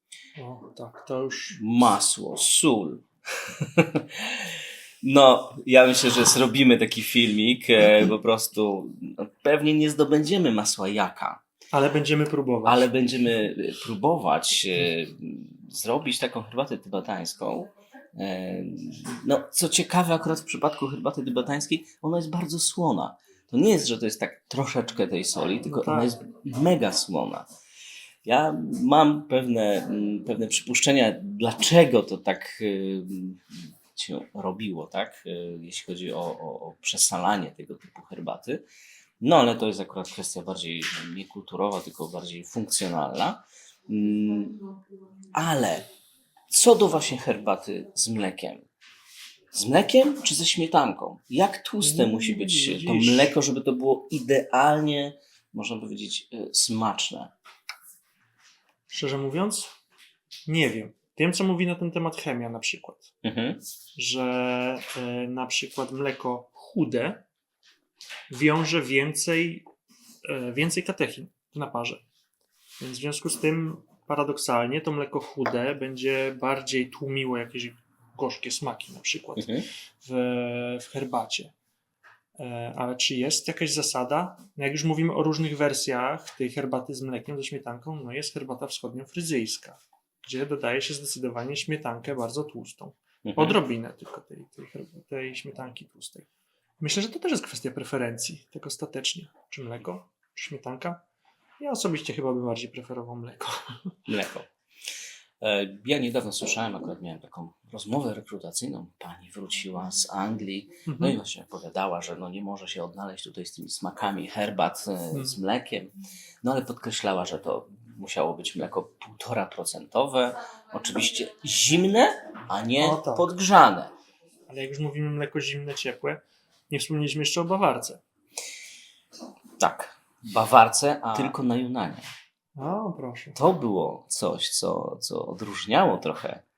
O, tak, to już Masło, sól. No, ja myślę, że zrobimy taki filmik. E, po prostu no, pewnie nie zdobędziemy masła jaka, Ale będziemy próbować. ale będziemy e, próbować e, zrobić taką herbatę tybetańską. E, no, co ciekawe, akurat w przypadku herbaty tybetańskiej, ona jest bardzo słona. To nie jest, że to jest tak troszeczkę tej soli, tylko tak. ona jest mega słona. Ja mam pewne, mm, pewne przypuszczenia, dlaczego to tak y, się robiło, tak? Y, Jeśli chodzi o, o, o przesalanie tego typu herbaty. No ale to jest akurat kwestia bardziej nie kulturowa, tylko bardziej funkcjonalna. Mm, Ale co do właśnie herbaty z mlekiem? Z mlekiem czy ze śmietanką? Jak tłuste Mm, musi być to mleko, żeby to było idealnie, można powiedzieć, y, smaczne? Szczerze mówiąc, nie wiem. Wiem, co mówi na ten temat chemia na przykład. Mhm. Że e, na przykład mleko chude wiąże więcej, e, więcej katechin w naparze. Więc w związku z tym paradoksalnie to mleko chude będzie bardziej tłumiło jakieś gorzkie smaki na przykład Mhm. w, w herbacie. E, Ale czy jest jakaś zasada? No jak już mówimy o różnych wersjach tej herbaty z mlekiem, ze śmietanką, no jest herbata wschodniofryzyjska, gdzie dodaje się zdecydowanie śmietankę bardzo tłustą. Mhm. Odrobinę tylko tej, tej, tej śmietanki tłustej. Myślę, że to też jest kwestia preferencji, tak ostatecznie. Czy mleko, czy śmietanka? Ja osobiście chyba bym bardziej preferował mleko. Mleko. E, Ja niedawno słyszałem, akurat miałem taką rozmowę rekrutacyjną. Pani wróciła z Anglii, no i Mhm. właśnie opowiadała, że no nie może się odnaleźć tutaj z tymi smakami herbat e, Hmm. z mlekiem, no ale podkreślała, że to musiało być mleko 1,5%. Oczywiście zimne, a nie tak. podgrzane. Ale jak już mówimy mleko zimne, ciepłe, nie wspomnieliśmy jeszcze o bawarce. Tak, bawarce, A. tylko na Junanie. O, proszę. To było coś, co, co odróżniało trochę